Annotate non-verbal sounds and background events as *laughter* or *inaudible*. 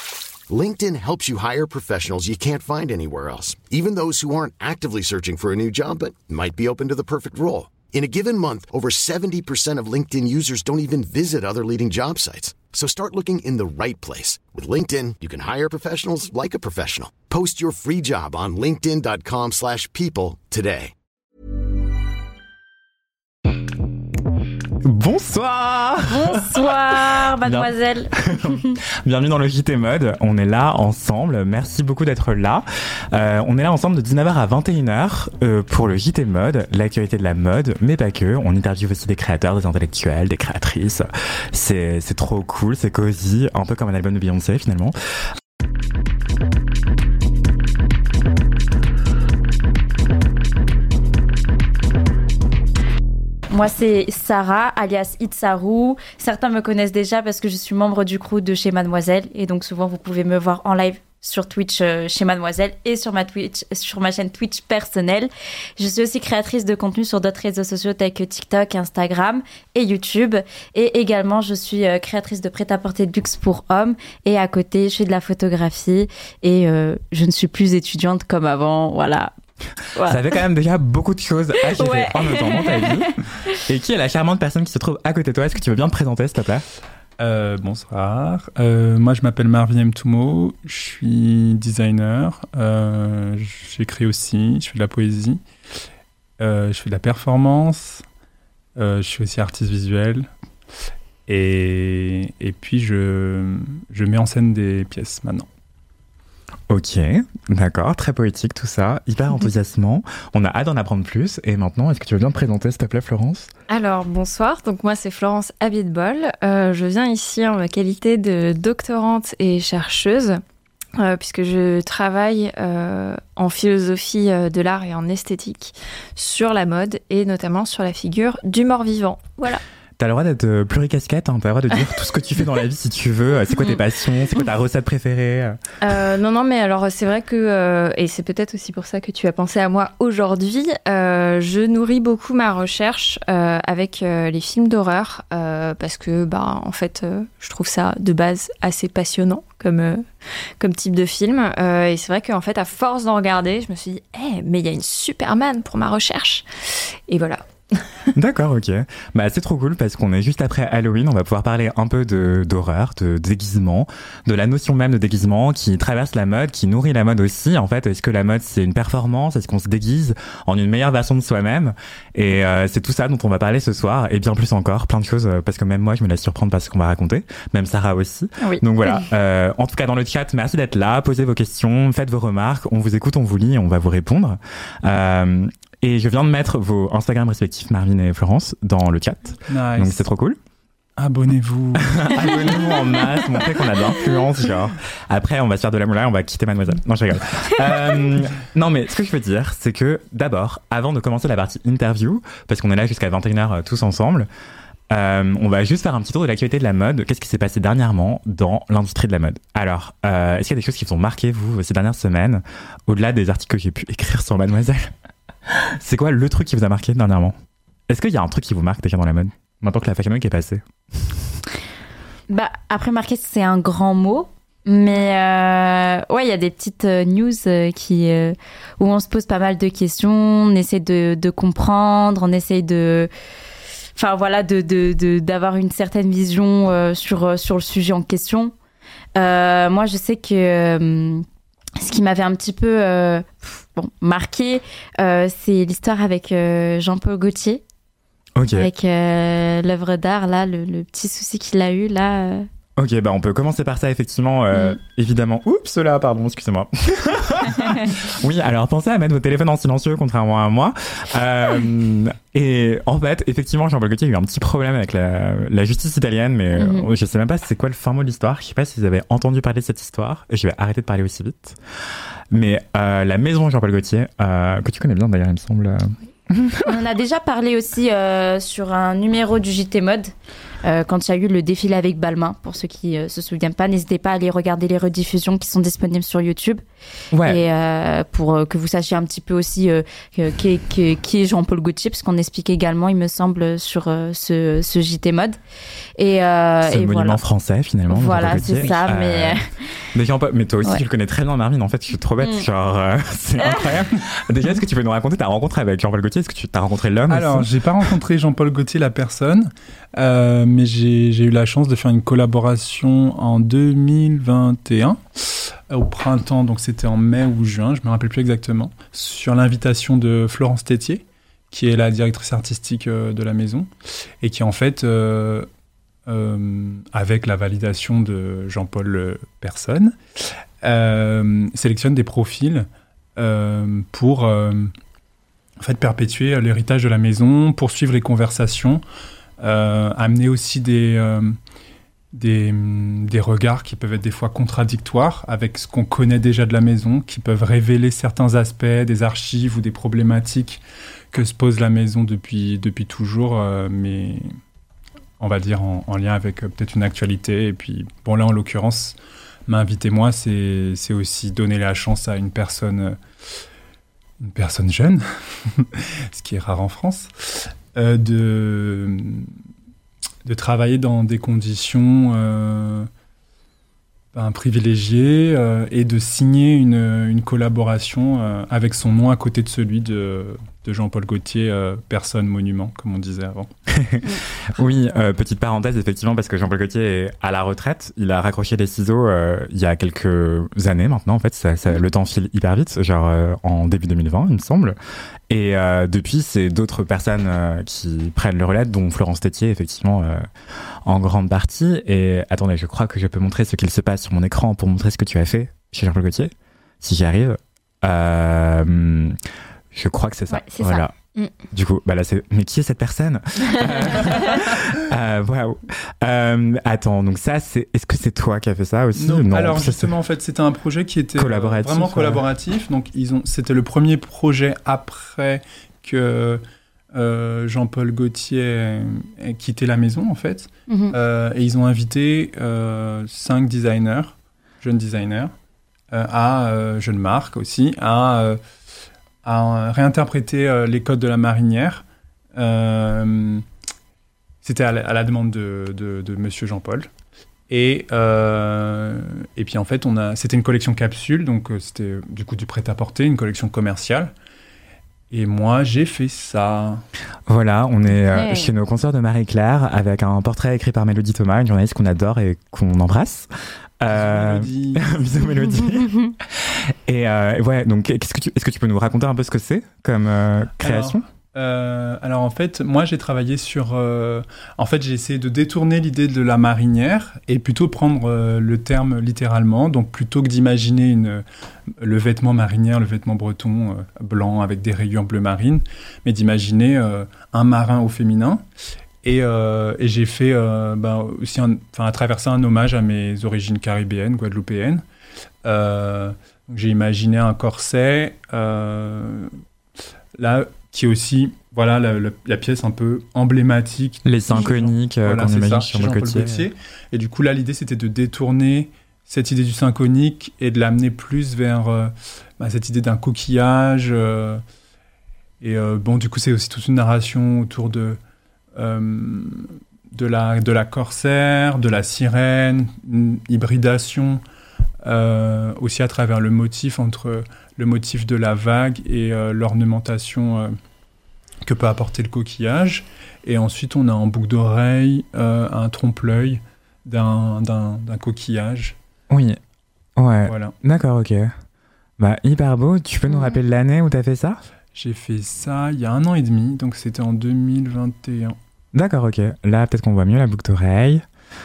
LinkedIn helps you hire professionals you can't find anywhere else, even those who aren't actively searching for a new job but might be open to the perfect role. In a given month, over 70% of LinkedIn users don't even visit other leading job sites. So start looking in the right place. With LinkedIn, you can hire professionals like a professional. Post your free job on linkedin.com slash people today. Bonsoir Bonsoir, mademoiselle. *laughs* Bienvenue dans le JT Mode. On est là ensemble. Merci beaucoup d'être là. Euh, on est là ensemble de 19h à 21h euh, pour le JT Mode, l'actualité de la mode, mais pas que. On interviewe aussi des créateurs, des intellectuels, des créatrices. C'est c'est trop cool, c'est cosy, un peu comme un album de Beyoncé finalement. Moi, c'est Sarah, alias Itsaru. Certains me connaissent déjà parce que je suis membre du crew de chez Mademoiselle. Et donc, souvent, vous pouvez me voir en live sur Twitch euh, chez Mademoiselle et sur ma Twitch, sur ma chaîne Twitch personnelle. Je suis aussi créatrice de contenu sur d'autres réseaux sociaux tels que TikTok, Instagram et YouTube. Et également, je suis euh, créatrice de prêt-à-porter de luxe pour hommes. Et à côté, je fais de la photographie et euh, je ne suis plus étudiante comme avant. Voilà. Ça fait quand même déjà beaucoup de choses à gérer Ouais. en même temps dans ta vie. Et qui est la charmante personne qui se trouve à côté de toi? Est-ce que tu veux bien te présenter, s'il te plaît? Euh, bonsoir, Euh, moi je m'appelle Marvin M. Toumo, je suis designer, euh, j'écris aussi, je fais de la poésie, euh, je fais de la performance, euh, je suis aussi artiste visuel. Et, et puis je, je mets en scène des pièces maintenant. Ok, d'accord, très poétique tout ça, hyper *laughs* enthousiasmant. On a hâte d'en apprendre plus. Et maintenant, est-ce que tu veux bien te présenter, s'il te plaît, Florence? Alors, bonsoir. Donc, moi, c'est Florence Abitbol. Euh, je viens ici en ma qualité de doctorante et chercheuse, euh, puisque je travaille euh, en philosophie de l'art et en esthétique sur la mode et notamment sur la figure du mort-vivant. Voilà. T'as le droit d'être euh, pluricasquette, hein, t'as le droit de dire tout ce que tu fais dans la vie si tu veux. C'est quoi tes passions? C'est quoi ta recette préférée? Euh non, non, mais alors c'est vrai que, euh, et c'est peut-être aussi pour ça que tu as pensé à moi aujourd'hui, euh, je nourris beaucoup ma recherche avec les films d'horreur, parce que, bah, en fait, je trouve ça de base assez passionnant comme, comme type de film. Et c'est vrai qu'en fait, à force d'en regarder, je me suis dit, Eh, mais il y a une Superman pour ma recherche. Et voilà. *laughs* D'accord, ok. Bah c'est trop cool parce qu'on est juste après Halloween. On va pouvoir parler un peu de d'horreur, de déguisement, de la notion même de déguisement qui traverse la mode, qui nourrit la mode aussi. En fait, est-ce que la mode c'est une performance? Est-ce qu'on se déguise en une meilleure version de soi-même? Et euh, c'est tout ça dont on va parler ce soir et bien plus encore, plein de choses euh, parce que même moi je me laisse surprendre par ce qu'on va raconter, même Sarah aussi. Oui. Donc voilà. Euh, en tout cas dans le chat, merci d'être là. Posez vos questions, faites vos remarques. On vous écoute, on vous lit, et on va vous répondre. Euh, et je viens de mettre vos Instagram respectifs, Marvin et Florence, dans le chat. Donc c'est trop cool. Abonnez-vous. *laughs* Abonnez-vous en masse, montrez qu'on a de l'influence, genre. Après, on va se faire de la moula, on va quitter Mademoiselle. Non, je rigole. Euh, non, mais ce que je veux dire, c'est que d'abord, avant de commencer la partie interview, parce qu'on est là jusqu'à 21h euh, tous ensemble, euh, on va juste faire un petit tour de l'actualité de la mode. Qu'est-ce qui s'est passé dernièrement dans l'industrie de la mode? Alors, euh, est-ce qu'il y a des choses qui vous ont marqué, vous, ces dernières semaines, au-delà des articles que j'ai pu *laughs* écrire sur Mademoiselle? C'est quoi le truc qui vous a marqué dernièrement? Est-ce qu'il y a un truc qui vous marque déjà dans la mode? Maintenant que la Fashion Week est passée Bah, après, marquer, c'est un grand mot. Mais euh, ouais, il y a des petites euh, news euh, qui, où on se pose pas mal de questions, on essaie de, comprendre, on essaie de. Enfin voilà, de, d'avoir une certaine vision sur, sur le sujet en question. Moi, je sais que ce qui m'avait un petit peu euh, bon, marqué, euh, c'est l'histoire avec euh, Jean-Paul Gaultier, avec l'œuvre d'art, là, le, le petit souci qu'il a eu, là. Ok, bah on peut commencer par ça, effectivement. euh, Mm. Évidemment. Oups, là, pardon, excusez-moi. *laughs* oui, alors pensez à mettre vos téléphones en silencieux, contrairement à moi. Euh, et en fait, effectivement, Jean-Paul Gaultier a eu un petit problème avec la, la justice italienne, mais euh, Mhm. je sais même pas c'est quoi le fin mot de l'histoire. Je sais pas si vous avez entendu parler de cette histoire. Je vais arrêter de parler aussi vite. Mais euh, la maison Jean-Paul Gaultier, que tu connais bien d'ailleurs, il me semble. On en a déjà parlé aussi sur un numéro du JT Mode quand il y a eu le défilé avec Balmain. Pour ceux qui se souviennent pas, n'hésitez pas à aller regarder les rediffusions qui sont disponibles sur YouTube. Ouais. Et pour que vous sachiez un petit peu aussi qui est, qui est Jean-Paul Gaultier, parce qu'on explique également, il me semble, sur ce, ce JT mode. Et, c'est le monument français finalement. Voilà, c'est ça. Mais mais, mais toi aussi, tu le connais très bien, Marvin. En fait, je suis trop bête. Mm. Genre, *laughs* c'est *laughs* incroyable. Déjà, est-ce que tu peux nous raconter ta rencontre avec Jean-Paul Gaultier Est-ce que tu as rencontré l'homme Alors, j'ai pas rencontré Jean-Paul Gaultier, la personne, euh, mais j'ai eu la chance de faire une collaboration en 2021, euh, au printemps, donc c'était en mai ou juin, je me rappelle plus exactement, sur l'invitation de Florence Tétier, qui est la directrice artistique euh, de la maison, et qui en fait, avec la validation de Jean-Paul Personne, sélectionne des profils pour en fait, perpétuer l'héritage de la maison, poursuivre les conversations, amener aussi des, euh, des, des, regards qui peuvent être des fois contradictoires avec ce qu'on connaît déjà de la maison, qui peuvent révéler certains aspects des archives ou des problématiques que se pose la maison depuis, depuis toujours, mais on va dire en, lien avec peut-être une actualité. Et puis, bon, là, en l'occurrence, m'inviter moi, c'est aussi donner la chance à une personne une personne jeune, *laughs* ce qui est rare en France, euh, de, travailler dans des conditions euh, ben, privilégiées euh, et de signer une collaboration avec son nom à côté de celui de, de Jean-Paul Gaultier, euh, personne monument, comme on disait avant. *laughs* oui, euh, petite parenthèse, effectivement, parce que Jean-Paul Gaultier est à la retraite. Il a raccroché les ciseaux euh, il y a quelques années maintenant. En fait, le temps file hyper vite, genre en début 2020, il me semble. Et depuis, c'est d'autres personnes qui prennent le relais, dont Florence Tétier, effectivement, en grande partie. Et attendez, je crois que je peux montrer ce qu'il se passe sur mon écran pour montrer ce que tu as fait chez Jean-Paul Gaultier, si j'y arrive. Euh, je crois que c'est ça. voilà. Mm. Du coup, bah là, c'est. Mais qui est cette personne *laughs* euh, Waouh. Euh, attends, donc ça, c'est. Est-ce que c'est toi qui as fait ça aussi Non. alors justement, en fait, c'était un projet qui était collaboratif, vraiment collaboratif. Donc, ils ont. C'était le premier projet après que euh, Jean-Paul Gaultier ait quitté la maison, en fait. Mm-hmm. et ils ont invité cinq designers, jeunes designers, à jeunes marques aussi, à à réinterpréter euh, les codes de la marinière. Euh, c'était à, la demande de, de, Monsieur Jean-Paul. Et, euh, et puis en fait, on a, c'était une collection capsule, donc c'était du coup du prêt-à-porter, une collection commerciale. Et moi, j'ai fait ça. Voilà, on est chez nos concerts de Marie-Claire avec un portrait écrit par Mélodie Thomas, une journaliste qu'on adore et qu'on embrasse. Euh, Bisous *laughs* Mélodie. *laughs* et euh, ouais, donc est-ce que, tu, est-ce que tu peux nous raconter un peu ce que c'est comme euh, création? alors, alors, en fait, moi j'ai travaillé sur. en fait, j'ai essayé de détourner l'idée de la marinière et plutôt prendre le terme littéralement. Donc, plutôt que d'imaginer une, le vêtement marinière, le vêtement breton blanc avec des rayures bleu marine, mais d'imaginer un marin au féminin euh, et, j'ai fait euh, ben, aussi, un, à travers ça, un hommage à mes origines caribéennes, guadeloupéennes. Euh, j'ai imaginé un corset, là, qui est aussi voilà, la, pièce un peu emblématique. Les seins coniques voilà, qu'on imagine sur le côté. Et du coup, là, l'idée, c'était de détourner cette idée du sein conique et de l'amener plus vers bah, cette idée d'un coquillage. et bon, du coup, c'est aussi toute une narration autour de de, la, de la corsaire, de la sirène, une hybridation euh, aussi à travers le motif entre le motif de la vague et euh, l'ornementation que peut apporter le coquillage. Et ensuite, on a en boucle d'oreille un trompe-l'œil d'un coquillage. Oui. Ouais. Voilà. D'accord, ok. Bah, hyper beau. Tu peux nous rappeler l'année où tu as fait ça? J'ai fait ça il y a un an et demi, donc c'était en 2021. D'accord, ok. Là, peut-être qu'on voit mieux la boucle d'oreille.